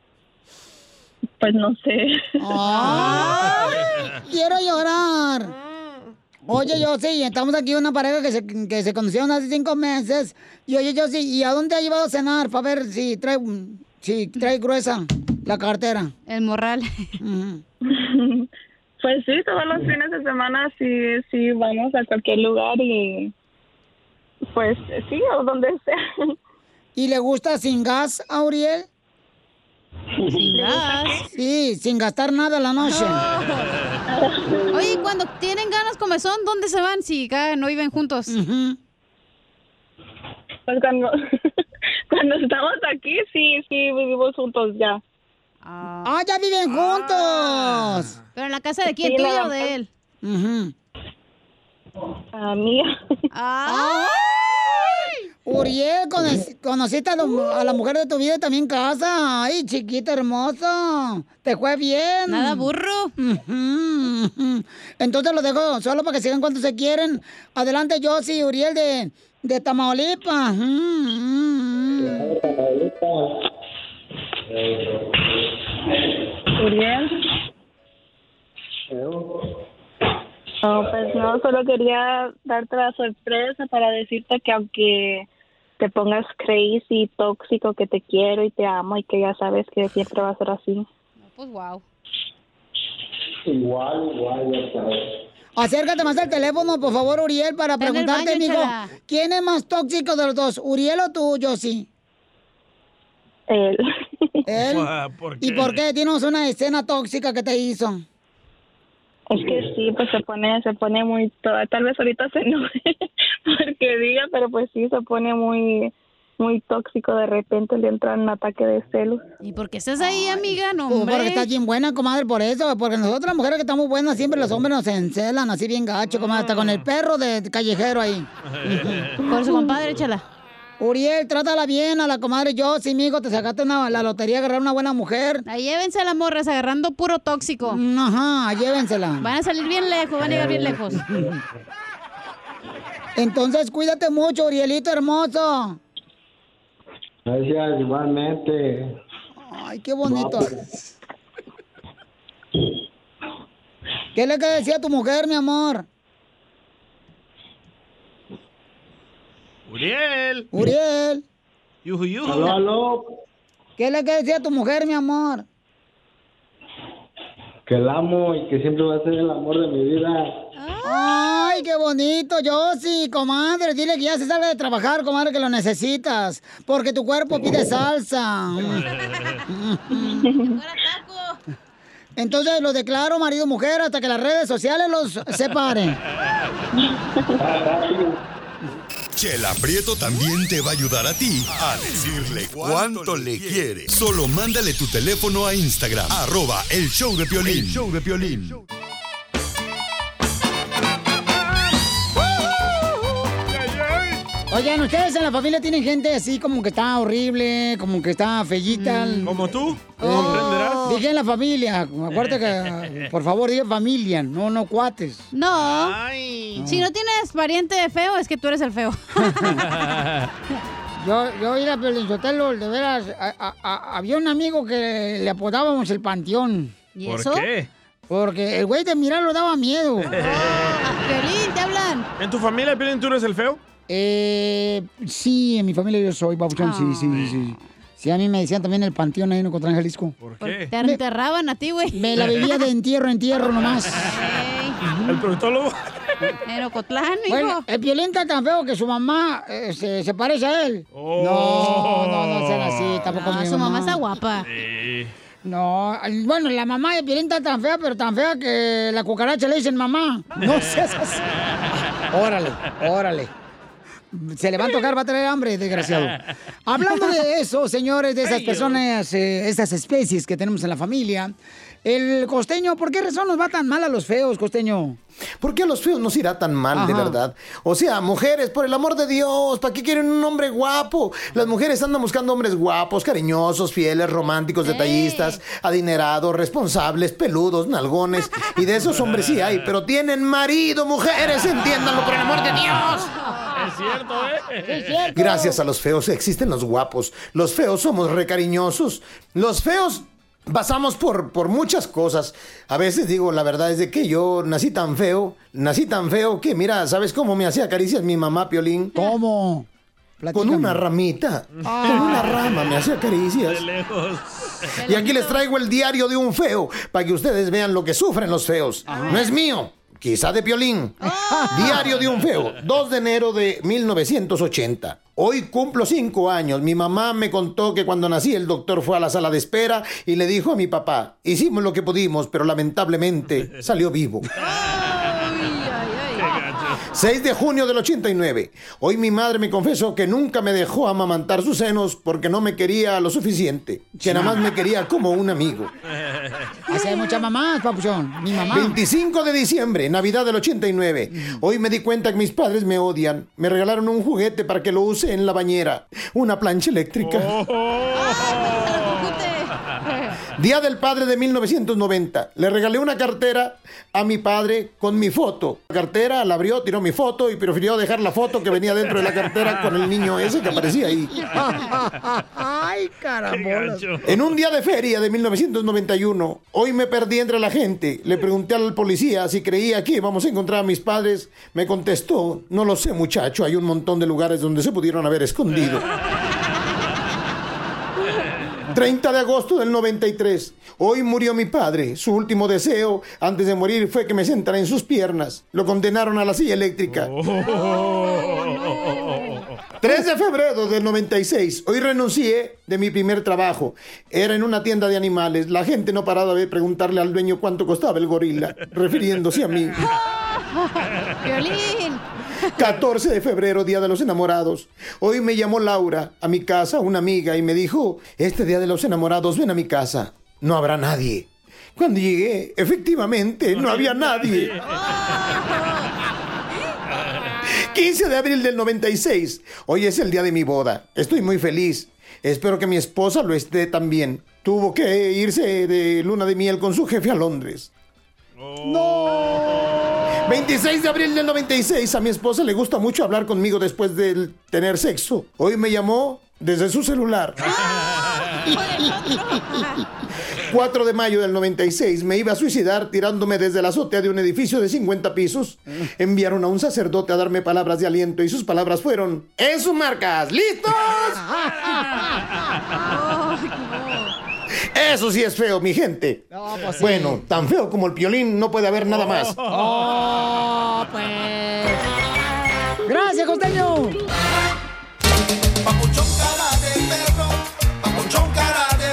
Pues no sé. Ah. ¡Quiero llorar! Mm. Oye, yo sí, estamos aquí una pareja que se, que se conocieron hace cinco meses. Y oye, yo sí, ¿y a dónde ha llevado a cenar? Para ver si trae, si trae gruesa la cartera. El morral. Pues sí, todos los fines de semana sí, sí vamos a cualquier lugar y pues sí, o donde sea. ¿Y le gusta sin gas a Uriel? ¿Sin gas? Sí, sin gastar nada la noche. Oye, ¿y cuando tienen ganas comezón, ¿dónde se van si ca- no viven juntos? Pues cuando, cuando estamos aquí sí, sí vivimos juntos ya. ¡Ah, ya viven juntos! ¿Pero en la casa de quién? Sí, la ¿Tuya o verdad. de él? A mí. ¡Ay! Uriel, conoc- conociste a, lo- a la mujer de tu vida y también casa. Ay, chiquita hermosa. Te fue bien. Nada burro. Entonces los dejo solo para que sigan cuando se quieren. Adelante, Yossi, Uriel de, de Tamaulipas. Mm, mm. No, pues no, solo quería darte la sorpresa para decirte que aunque te pongas crazy y tóxico, que te quiero y te amo y que ya sabes que siempre va a ser así. Pues wow. Igual, igual, ya sabes. Acércate más al teléfono, por favor, Uriel, para Está en el preguntarte, baño, mijo, chala. ¿quién es más tóxico de los dos, Uriel o tú, Yossi? Él. ¿Él? ¿Y por qué? Dinos una escena tóxica que te hizo. Es que sí, pues se pone, se pone muy, to- tal vez ahorita se enoje porque diga, pero pues sí, se pone muy, muy tóxico. De repente le entra un ataque de celos. ¿Y por qué estás ahí, amiga? No, Tú, hombre. pues, porque estás bien buena, comadre, por eso. Porque nosotros las mujeres que estamos buenas, siempre los hombres nos encelan así bien gacho, comadre. Hasta con el perro de callejero ahí. Por su compadre, échala. Uriel, trátala bien a la comadre. Yo, sí, migo, te sacaste una- la lotería agarrar una buena mujer. Mm, Ahí llévense a las morras agarrando puro tóxico. Ajá, llévensela. Van a salir bien lejos, van a llegar bien lejos. Entonces, cuídate mucho, Urielito hermoso. Gracias, igualmente. Ay, qué bonito. ¿Qué le que decía a tu mujer, mi amor? Uriel. Uriel. Yuju, yuju. ¿Qué le que decía a tu mujer, mi amor? Que la amo y que siempre va a ser el amor de mi vida. Ay, qué bonito, Yossi, comadre. Dile que ya se sale de trabajar, comadre, que lo necesitas. Porque tu cuerpo pide salsa. Entonces lo declaro marido y mujer hasta que las redes sociales los separen. Chela Prieto también te va a ayudar a ti a decirle cuánto le quiere. Solo mándale tu teléfono a Instagram, arroba el show de Piolín. show de Piolín. Oigan, ¿ustedes en la familia tienen gente así como que está horrible, como que está fellita? Mm. ¿Como tú? ¿Comprenderás? Dije en la familia. Acuérdate que, por favor, dije familia, no, no cuates. No. Si no tienes pariente de feo, es que tú eres el feo. Yo, yo ir a Sotelo, de veras, a- a- a- había un amigo que le apodábamos el panteón. ¿Y ¿Por eso? qué? Porque el güey de mirarlo daba miedo. Piolín, te hablan. ¿En tu familia, Piolín, tú eres el feo? Eh, sí, en mi familia yo soy babuchón, sí, Ah. sí, sí. Sí, a mí me decían también el panteón ahí en Ocotlán, Jalisco. Porque Te enterraban a ti, güey. Me la vivía de entierro, a entierro nomás. El proctólogo. En Ocotlán, hijo. Bueno, el violín está tan feo que su mamá eh, se, se parece a él. Oh. No, no, no sean así, tampoco No, mi Ah, su mamá está guapa. No, ay, bueno, la mamá de Piolín está tan fea, pero tan fea que la cucaracha le dicen mamá. No seas así. Órale, órale. Se le va a tocar, va a tener hambre, desgraciado. Hablando de eso, señores, de esas personas, eh, esas especies que tenemos en la familia, el costeño, ¿por qué razón nos va tan mal a los feos, costeño? ¿Por qué a los feos nos irá tan mal, de Ajá. verdad? O sea, mujeres, por el amor de Dios, ¿para qué quieren un hombre guapo? Las mujeres andan buscando hombres guapos, cariñosos, fieles, románticos, detallistas, adinerados, responsables, peludos, nalgones. Y de esos hombres sí hay, pero tienen marido, mujeres, entiéndanlo, por el amor de Dios. Es cierto, ¿eh? Es Gracias a los feos existen los guapos. Los feos somos recariñosos. Los feos pasamos por, por muchas cosas. A veces digo, la verdad es de que yo nací tan feo, nací tan feo que mira, ¿sabes cómo me hacía caricias mi mamá Piolín? ¿Cómo? Con una ramita, Ah. con una rama me hacía caricias. Y aquí les traigo el diario de un feo para que ustedes vean lo que sufren los feos. No es mío, quizá de Piolín. Diario de un feo, 2 de enero de 1980. Hoy cumplo cinco años. Mi mamá me contó que cuando nací el doctor fue a la sala de espera y le dijo a mi papá, hicimos lo que pudimos, pero lamentablemente salió vivo. 6 de junio del 89. Hoy mi madre me confesó que nunca me dejó amamantar sus senos porque no me quería lo suficiente, que nada más me quería como un amigo. Así hay muchas mamás, papuchón. Mi mamá. Mm. 25 de diciembre, Navidad del 89. Hoy me di cuenta que mis padres me odian. Me regalaron un juguete para que lo use en la bañera, una plancha eléctrica. Oh. Día del Padre de 1990. Le regalé una cartera a mi padre con mi foto. La cartera la abrió, tiró mi foto y prefirió dejar la foto que venía dentro de la cartera con el niño ese que aparecía ahí. Ay, carambolas. En un día de feria de 1991, hoy me perdí entre la gente. Le pregunté al policía si creía que íbamos a encontrar a mis padres. Me contestó, no lo sé muchacho, hay un montón de lugares donde se pudieron haber escondido. 30 de agosto del 93. Hoy murió mi padre. Su último deseo antes de morir fue que me sentara en sus piernas. Lo condenaron a la silla eléctrica. Oh, Oh. 3 de febrero del 96. Hoy renuncié de mi primer trabajo. Era en una tienda de animales. La gente no paraba de preguntarle al dueño cuánto costaba el gorila, refiriéndose a mí. Piolín. 14 de febrero, Día de los Enamorados. Hoy me llamó Laura a mi casa, una amiga, y me dijo, este Día de los Enamorados, ven a mi casa. No habrá nadie. Cuando llegué, efectivamente, no había Oh, nadie. 15 de abril del 96. Hoy es el día de mi boda. Estoy muy feliz. Espero que mi esposa lo esté también. Tuvo que irse de luna de miel con su jefe a Londres. ¡No! 26 de abril del 96. A mi esposa le gusta mucho hablar conmigo después de tener sexo. Hoy me llamó desde su celular. 4 de mayo del 96 me iba a suicidar tirándome desde la azotea de un edificio de 50 pisos. Enviaron a un sacerdote a darme palabras de aliento y sus palabras fueron, ¡En sus marcas! ¡Listos! Eso sí es feo, mi gente. pues sí. Bueno, tan feo como el piolín no puede haber nada más. Oh, pues. Gracias, costeño.